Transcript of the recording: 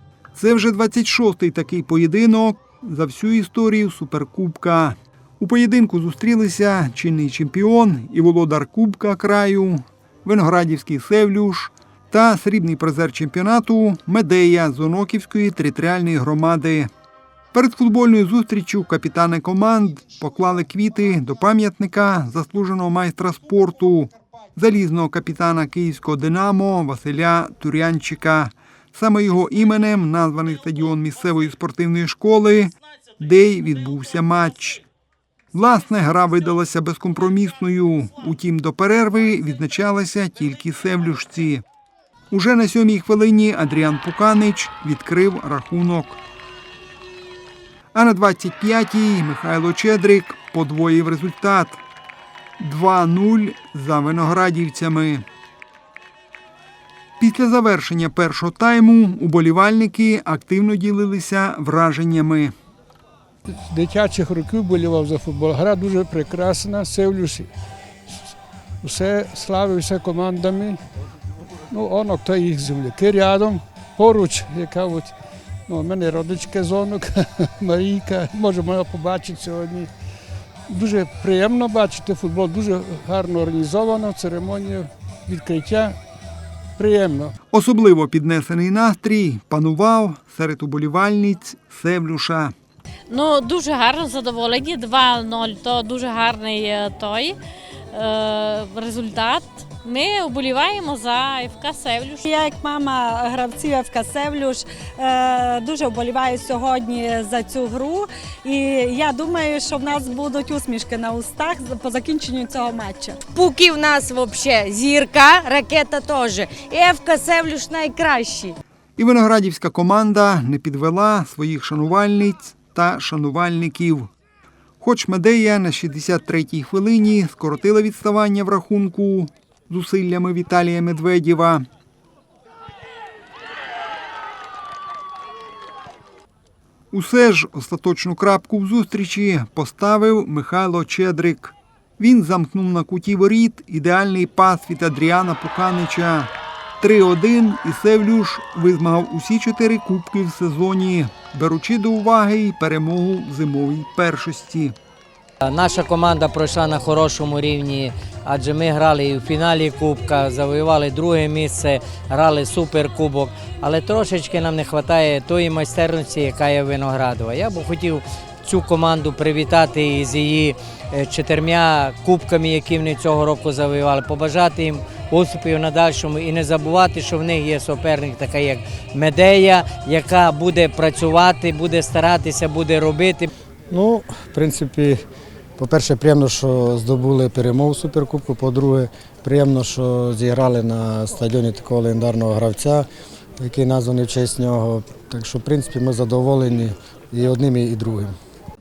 Це вже 26-й такий поєдинок за всю історію суперкубка. У поєдинку зустрілися чинний чемпіон і володар Кубка краю, Виноградівський Севлюш та срібний призер чемпіонату Медея з Оноківської територіальної громади. Перед футбольною зустріччю капітани команд поклали квіти до пам'ятника заслуженого майстра спорту, залізного капітана київського Динамо Василя Турянчика. Саме його іменем названий стадіон місцевої спортивної школи, де й відбувся матч. Власне, гра видалася безкомпромісною. Утім, до перерви відзначалися тільки севлюшці. Уже на сьомій хвилині Адріан Пуканич відкрив рахунок. А на 25-й Михайло Чедрик подвоїв результат 2-0 за виноградівцями. Після завершення першого тайму уболівальники активно ділилися враженнями. З дитячих років болівав за футбол. Гра дуже прекрасна, Севлюс усе славився командами. Ну, онок то їх земляки рядом, поруч, яка от, ну, у мене родичка зонок, Марійка, можемо його побачити сьогодні. Дуже приємно бачити футбол, дуже гарно організовано, церемонія відкриття. Приємно. Особливо піднесений настрій панував серед уболівальниць Севлюша. Ну, дуже гарно задоволені. 2-0 то дуже гарний е, той е, результат. Ми вболіваємо за ФК Севлюш. Я як мама гравців ФК Севлюш е, дуже вболіваю сьогодні за цю гру. І я думаю, що в нас будуть усмішки на устах по закінченню цього матчу. Пуки в нас взагалі зірка, ракета теж. І ФК Севлюш найкращий. І виноградівська команда не підвела своїх шанувальниць та шанувальників. Хоч Медея на 63-й хвилині скоротила відставання в рахунку зусиллями Віталія Медведєва. Усе ж остаточну крапку в зустрічі поставив Михайло Чедрик. Він замкнув на куті воріт ідеальний пас від Адріана Пуканича. 3-1 і Севлюш визмагав усі чотири кубки в сезоні, беручи до уваги й перемогу зимовій першості. Наша команда пройшла на хорошому рівні, адже ми грали і в фіналі Кубка, завоювали друге місце, грали суперкубок. Але трошечки нам не вистачає тої майстерності, яка є Виноградова. Я б хотів цю команду привітати із її е, чотирма кубками, які вони цього року завоювали, побажати їм успіхів на дальшому і не забувати, що в них є суперник, така як Медея, яка буде працювати, буде старатися, буде робити. Ну, в принципі, по-перше, приємно, що здобули перемогу Суперкубку. По-друге, приємно, що зіграли на стадіоні такого легендарного гравця, який названий в честь нього. Так що, в принципі, ми задоволені і одним, і другим.